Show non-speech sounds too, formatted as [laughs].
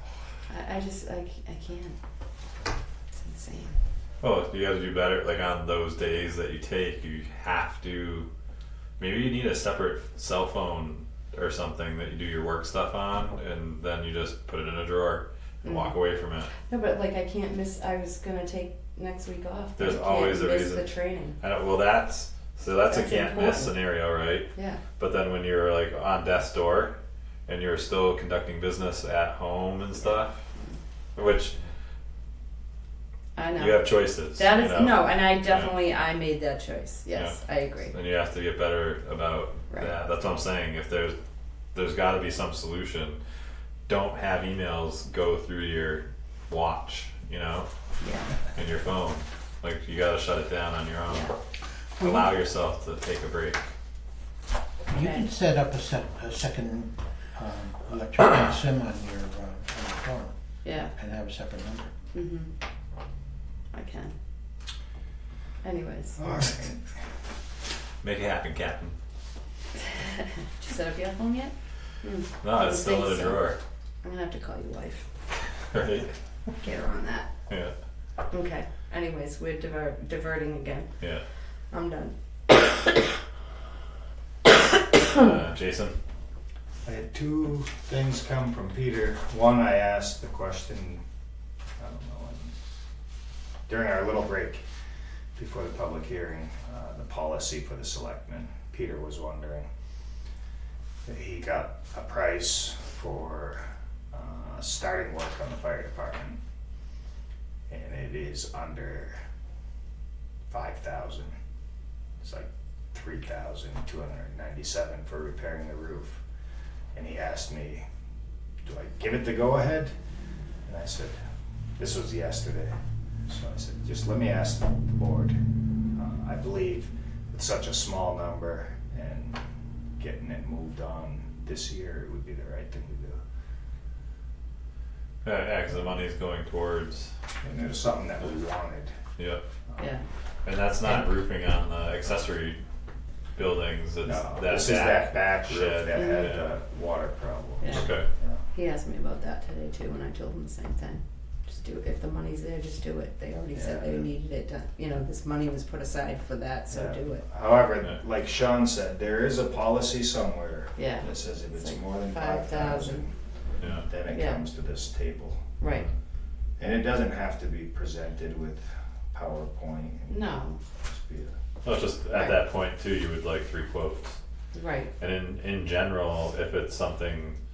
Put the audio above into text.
I just I c- I can't. It's insane. Oh, you gotta do better. Like on those days that you take, you have to. Maybe you need a separate cell phone or something that you do your work stuff on, and then you just put it in a drawer and Mm. walk away from it. No, but like I can't miss. I was gonna take next week off. but There's I can't always a miss reason. The training. I don't, well, that's so that's, That's a can't miss important. scenario, right? Yeah. But then when you're like on death's door, and you're still conducting business at home and stuff, which I know. you have choices. that you is know? no, and I definitely I made that choice. Yes, I agree. and you have to get better about Right. that. That's what I'm saying. If there's there's got to be some solution. Don't have emails go through your watch, you know, Yeah. and your phone. Like you got to shut it down on your own. Yeah. Allow yourself to take a break. You Okay. can set up a sec a second, um, electronic SIM on your, uh, on your phone Yeah. and have a separate number. Mm-hmm. I can. Anyways, Make it happen, Captain. [laughs] did you set up your phone yet? No, it's still in a Thanks, sir. [laughs] drawer, I'm gonna have to call your wife. right? Get her on that. Yeah, Okay. Anyways, we're diver- diverting again. [clears throat] yeah. I'm done. Uh, Jason. I had two things come from Peter. One, I asked the question, I don't know, when, during our little break before the public hearing, uh, the policy for the selectmen. Peter was wondering. He got a price for uh, starting work on the fire department, and it is under five thousand. It's like three thousand two hundred ninety-seven for repairing the roof and he asked me, "Do I give it the go-ahead?" And I said, "This was yesterday." So I said, "Just let me ask the board." Uh, I believe with such a small number and getting it moved on this year, it would be the right thing to do. Yeah, Uh, yeah, 'cause the money's going towards. And it was something that we wanted. Yeah, Um, Yeah. and that's not roofing on the accessory buildings. It's No, that Uh, this is back that back roof shed, that had yeah. the water problem. Yeah. Okay. Yeah. He asked me about that today too, and I told him the same thing. Just do if the money's there, just do it. They already said they Yeah. needed it done. You know, this money was put aside for that, so Yeah. do it. However, Yeah. like Sean said, there is a policy somewhere Yeah. that says if It's it's like more than 5,000. 5,000, Yeah. then it Yeah. comes to this table. Right. And it doesn't have to be presented with PowerPoint and No. just be a, Well, it's just Right. at that point too, you would like three quotes. Right. And in, in general, if it's something